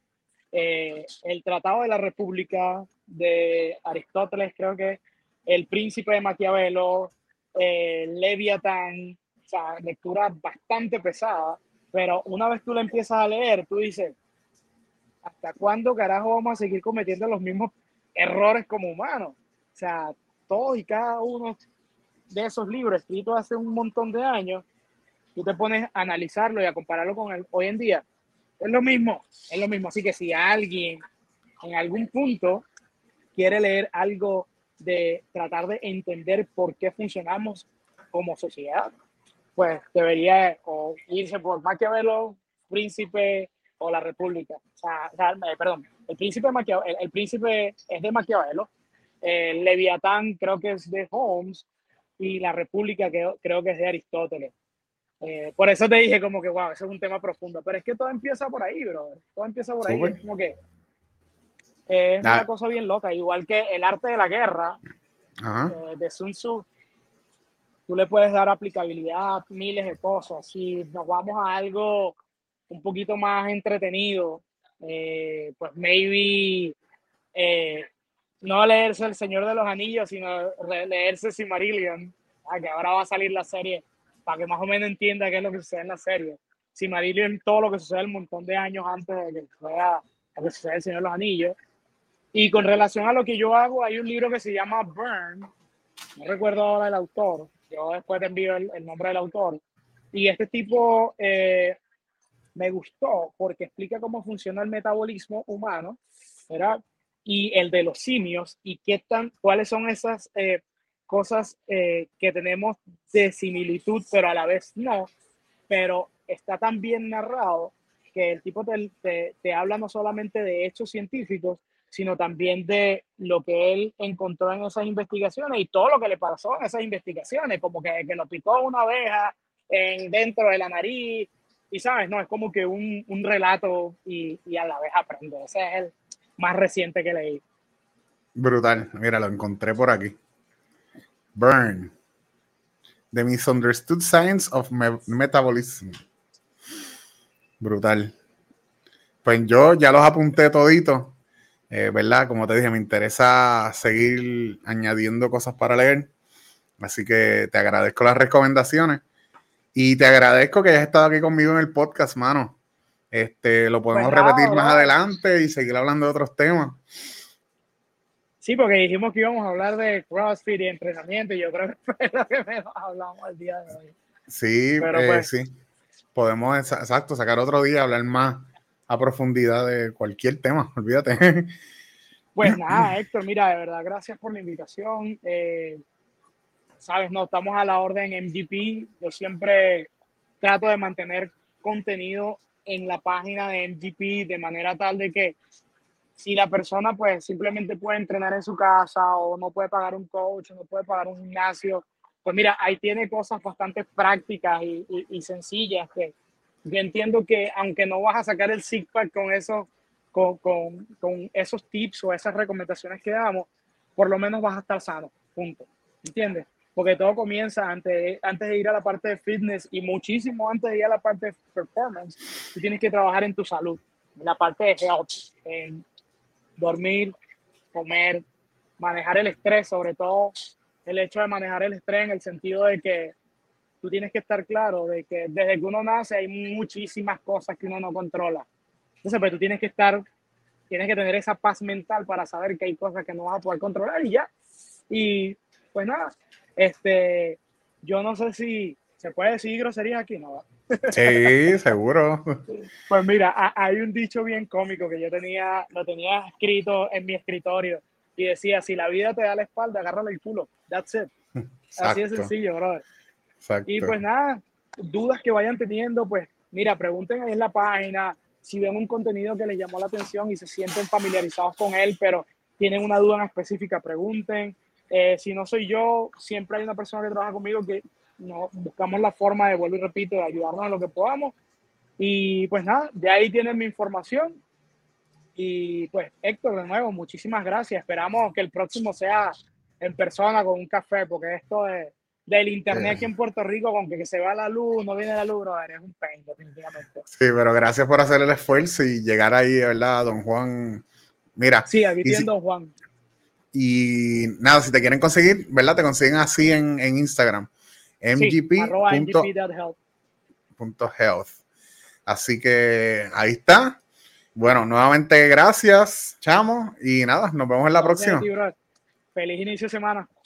eh, el Tratado de la República de Aristóteles, creo que El Príncipe de Maquiavelo, eh, Leviatán, o sea, lectura bastante pesada, pero una vez tú la empiezas a leer, tú dices, ¿hasta cuándo carajo vamos a seguir cometiendo los mismos errores como humanos. O sea, todos y cada uno de esos libros escritos hace un montón de años, tú te pones a analizarlo y a compararlo con el, hoy en día. Es lo mismo, es lo mismo. Así que si alguien en algún punto quiere leer algo de tratar de entender por qué funcionamos como sociedad, pues debería o irse por Maquiavelo, Príncipe o la República. O sea, eh, perdón, el príncipe, el, príncipe es de Maquiavelo, el Leviatán creo que es de Holmes y la República creo, creo que es de Aristóteles. Eh, por eso te dije como que, wow, eso es un tema profundo. Pero es que todo empieza por ahí, bro. Todo empieza por ahí. Es como que es una cosa bien loca. Igual que el arte de la guerra eh, de Sun Tzu, tú le puedes dar aplicabilidad a miles de cosas. Si nos vamos a algo un poquito más entretenido, eh, pues maybe no leerse El Señor de los Anillos, sino leerse Silmarillion, ah, que ahora va a salir la serie para que más o menos entienda qué es lo que sucede en la serie. Si Marillion, todo lo que sucede un montón de años antes de que suceda el Señor de los Anillos. Y con relación a lo que yo hago, hay un libro que se llama Burn, no recuerdo ahora el autor, yo después te envío el, nombre del autor. Y este tipo eh, me gustó porque explica cómo funciona el metabolismo humano, ¿verdad? Y el de los simios y qué tan, cuáles son esas eh, cosas eh, que tenemos de similitud, pero a la vez no, pero está tan bien narrado que el tipo te, te, habla no solamente de hechos científicos, sino también de lo que él encontró en esas investigaciones y todo lo que le pasó en esas investigaciones, como que, que lo picó una abeja en, dentro de la nariz, y sabes, no, es como que un, un relato y, y, a la vez aprende. Ese es el más reciente que leí. Brutal, mira, lo encontré por aquí. Burn. The Misunderstood Science of Metabolism. Brutal. Pues yo ya los apunté toditos. Eh, ¿Verdad? Como te dije, me interesa seguir añadiendo cosas para leer. Así que te agradezco las recomendaciones. Y te agradezco que hayas estado aquí conmigo en el podcast, mano. Este, lo podemos pues repetir más adelante y seguir hablando de otros temas. Sí, porque dijimos que íbamos a hablar de CrossFit y entrenamiento y yo creo que fue lo que menos hablamos el día de hoy. Sí, Pero eh, pues, sí. Podemos, exacto, sacar otro día, hablar más a profundidad de cualquier tema, olvídate. Pues nada, Héctor, mira, de verdad, gracias por la invitación. Eh, Sabes, no, estamos a la orden MGP. Yo siempre trato de mantener contenido en la página de MGP de manera tal de que si la persona pues simplemente puede entrenar en su casa o no puede pagar un coach no puede pagar un gimnasio, pues mira, ahí tiene cosas bastante prácticas y, sencillas que yo entiendo que aunque no vas a sacar el six pack con esos, con, esos tips o esas recomendaciones que damos, por lo menos vas a estar sano, punto. ¿Entiendes? Porque todo comienza antes, antes de ir a la parte de fitness y muchísimo antes de ir a la parte de performance, tú tienes que trabajar en tu salud, en la parte de health, en dormir, comer, manejar el estrés, sobre todo el hecho de manejar el estrés en el sentido de que tú tienes que estar claro de que desde que uno nace hay muchísimas cosas que uno no controla. Entonces, pues tú tienes que estar, tienes que tener esa paz mental para saber que hay cosas que no vas a poder controlar y ya. Y pues nada, este, yo no sé si se puede decir grosería aquí, ¿no? Sí, seguro. Pues mira, hay un dicho bien cómico que yo tenía, lo tenía escrito en mi escritorio y decía, si la vida te da la espalda, agárrale el culo. That's it. Así de sencillo, brother. Exacto. Y pues nada, dudas que vayan teniendo, pues mira, pregunten ahí en la página, si ven un contenido que les llamó la atención y se sienten familiarizados con él, pero tienen una duda en específica, pregunten. Eh, si no soy yo, siempre hay una persona que trabaja conmigo que no, buscamos la forma de, vuelvo y repito, de ayudarnos en lo que podamos. Y pues nada, de ahí tienen mi información. Y pues Héctor, de nuevo, muchísimas gracias. Esperamos que el próximo sea en persona con un café, porque esto de, del internet aquí en Puerto Rico, con que, se va la luz, no viene la luz, brother, es un pain, definitivamente. Sí, pero gracias por hacer el esfuerzo y llegar ahí, ¿verdad, don Juan? Mira. Sí, aquí tiene don Juan. Y nada, si te quieren conseguir, ¿verdad? Te consiguen así en, en Instagram mgp.health. Así que ahí está. Bueno, nuevamente gracias, chamo. Y nada, nos vemos en la próxima. Feliz inicio de semana.